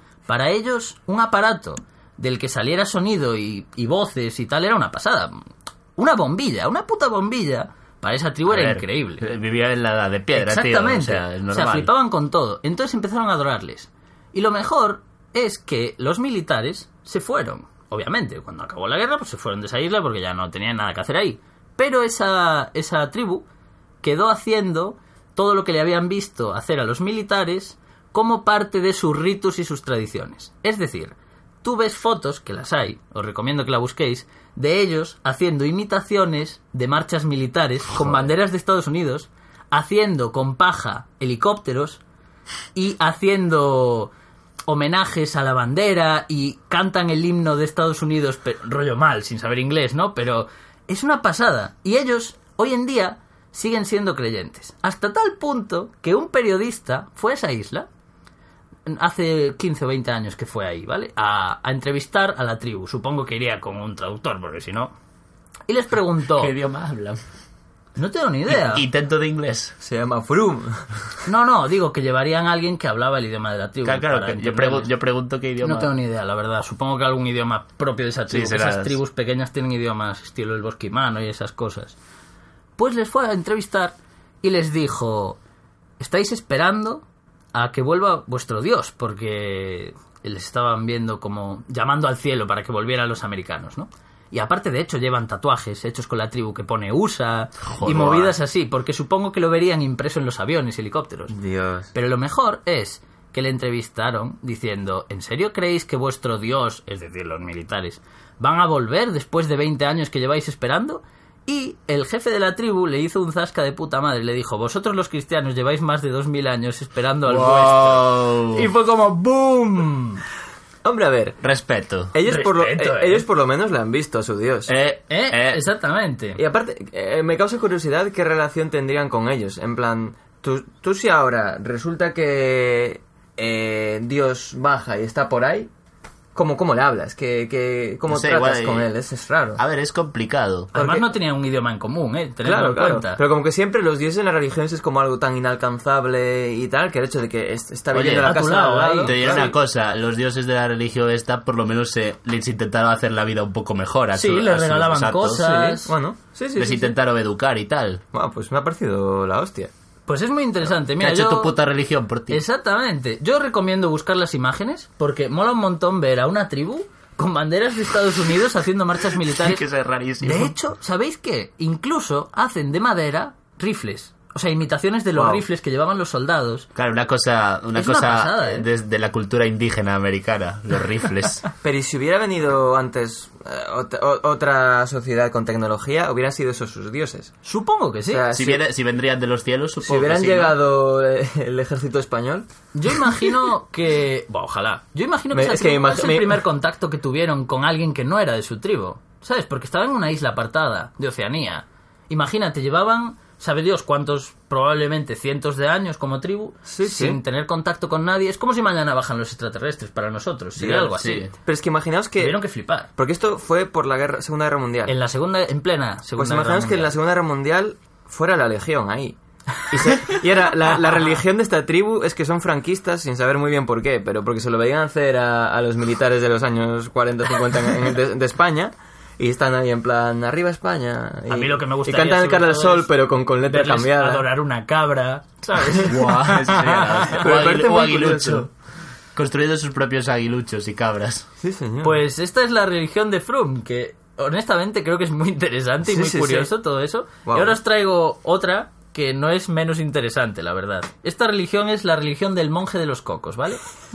Para ellos, un aparato del que saliera sonido y, y voces y tal era una pasada. Una bombilla, una puta bombilla. Para esa tribu A era ver, increíble. Vivía en la edad de piedra, Exactamente. tío. O sea, es o sea, normal. flipaban con todo. Entonces empezaron a adorarles. Y lo mejor es que los militares se fueron. Obviamente, cuando acabó la guerra, pues se fueron de esa isla porque ya no tenían nada que hacer ahí. Pero esa, esa tribu quedó haciendo todo lo que le habían visto hacer a los militares como parte de sus ritos y sus tradiciones. Es decir, tú ves fotos, que las hay, os recomiendo que la busquéis, de ellos haciendo imitaciones de marchas militares con banderas de Estados Unidos, haciendo con paja helicópteros y haciendo homenajes a la bandera y cantan el himno de Estados Unidos, pero, rollo mal, sin saber inglés, ¿no? Pero es una pasada. Y ellos, hoy en día, siguen siendo creyentes. Hasta tal punto que un periodista fue a esa isla, hace 15 o 20 años que fue ahí, ¿vale? A, a entrevistar a la tribu. Supongo que iría con un traductor, porque si no... Y les preguntó... ¿Qué idioma hablan? No tengo ni idea. Intento de inglés. Se llama Frum. No, no, digo que llevarían a alguien que hablaba el idioma de la tribu. Claro, claro, para que yo, entenderles. pregun- yo pregunto qué idioma. No tengo ni idea, la verdad. Supongo que algún idioma propio de esa tribu. será- Esas tribus pequeñas tienen idiomas, estilo el bosquimano y esas cosas. Pues les fue a entrevistar y les dijo, estáis esperando a que vuelva vuestro Dios, porque les estaban viendo como llamando al cielo para que volvieran los americanos, ¿no? Y aparte, de hecho, llevan tatuajes hechos con la tribu que pone USA y Joder. movidas así, porque supongo que lo verían impreso en los aviones y helicópteros. Dios. Pero lo mejor es que le entrevistaron diciendo, ¿en serio creéis que vuestro dios, es decir, los militares, van a volver después de 20 años que lleváis esperando? Y el jefe de la tribu le hizo un zasca de puta madre, le dijo, vosotros los cristianos lleváis más de 2000 años esperando al Wow. vuestro. Y fue como, ¡boom! Hombre, a ver. Respeto. Ellos, por lo, Respeto, eh, eh. ellos por lo menos le han visto a su dios. Eh, ¿Eh? eh. Exactamente. Y aparte, eh, me causa curiosidad qué relación tendrían con ellos. En plan, tú, tú si ahora resulta que eh, Dios baja y está por ahí, ¿cómo, cómo le hablas? ¿Qué, qué, ¿Cómo No sé, tratas igual, con eh, él? Es, es raro. A ver, es complicado. Además porque- no tenían un idioma en común, ¿eh? Tenedlo Claro, en claro. cuenta. Pero como que siempre los dioses en las religiones es como algo tan inalcanzable y tal, que el hecho de que est- está Oye, viviendo en a la tu casa lado, al ahí. lado, Te diré claro. una cosa, los dioses de la religión esta por lo menos se, les intentaron hacer la vida un poco mejor. A Sí, su- les a sus regalaban santos. cosas. Sí, bueno, sí, sí. ¿eh? Les sí, sí. intentaron educar y tal. Buah, pues me ha parecido la hostia. Pues es muy interesante. ¿Qué Mira, ha hecho yo... tu puta religión por ti? Exactamente. Yo recomiendo buscar las imágenes porque mola un montón ver a una tribu con banderas de Estados Unidos haciendo marchas militares. que eso es rarísimo. De hecho, ¿sabéis qué? Incluso hacen de madera rifles. O sea, imitaciones de los Wow. rifles que llevaban los soldados. Claro, una cosa, una Es una cosa pasada, ¿eh? Ah, desde la cultura indígena americana, los rifles. Pero ¿y si hubiera venido antes eh, ot- o- otra sociedad con tecnología, hubieran sido esos sus dioses. Supongo que sí. O sea, si, si- viene- si vendrían de los cielos, Si supongo. hubieran que sí, ¿no? llegado eh, el ejército español, Yo imagino que... Buah, ojalá. Yo imagino que, Me- esa es que tribu imag- es el me- primer contacto que tuvieron con alguien que no era de su tribu. ¿Sabes? Porque estaba en una isla apartada de Oceanía. Imagínate, llevaban, sabe Dios cuántos, probablemente cientos de años como tribu, Sí, sí. sin tener contacto con nadie. Es como si mañana bajan los extraterrestres para nosotros. Sería Dios, algo así. sí. pero es que imaginaos que... Tuvieron que flipar. Porque esto fue por la guerra, Segunda Guerra Mundial. En la segunda, en plena Pues segunda. imaginaos que en la Segunda Guerra Mundial fuera la legión ahí. Y, se- y era la, la religión de esta tribu es que son franquistas sin saber muy bien por qué, pero porque se lo veían hacer a, a los militares de los años 40, 50 en- en- de, de España. Y están ahí en plan, arriba España. Y, A mí lo que me Y gustaría, cantan el sobre cara al todo, sol, es pero con, con letra Verles cambiada. adorar una cabra, ¿sabes? Guau, sería la hostia. Me O aguil- parece o muy aguilucho. curioso. Construyendo sus propios aguiluchos y cabras. Sí, señor. Pues esta es la religión de Froome, que honestamente creo que es muy interesante y Sí, muy sí, curioso sí. todo eso. Guau. Y ahora os traigo otra que no es menos interesante, la verdad. Esta religión es la religión del monje de los cocos, ¿vale?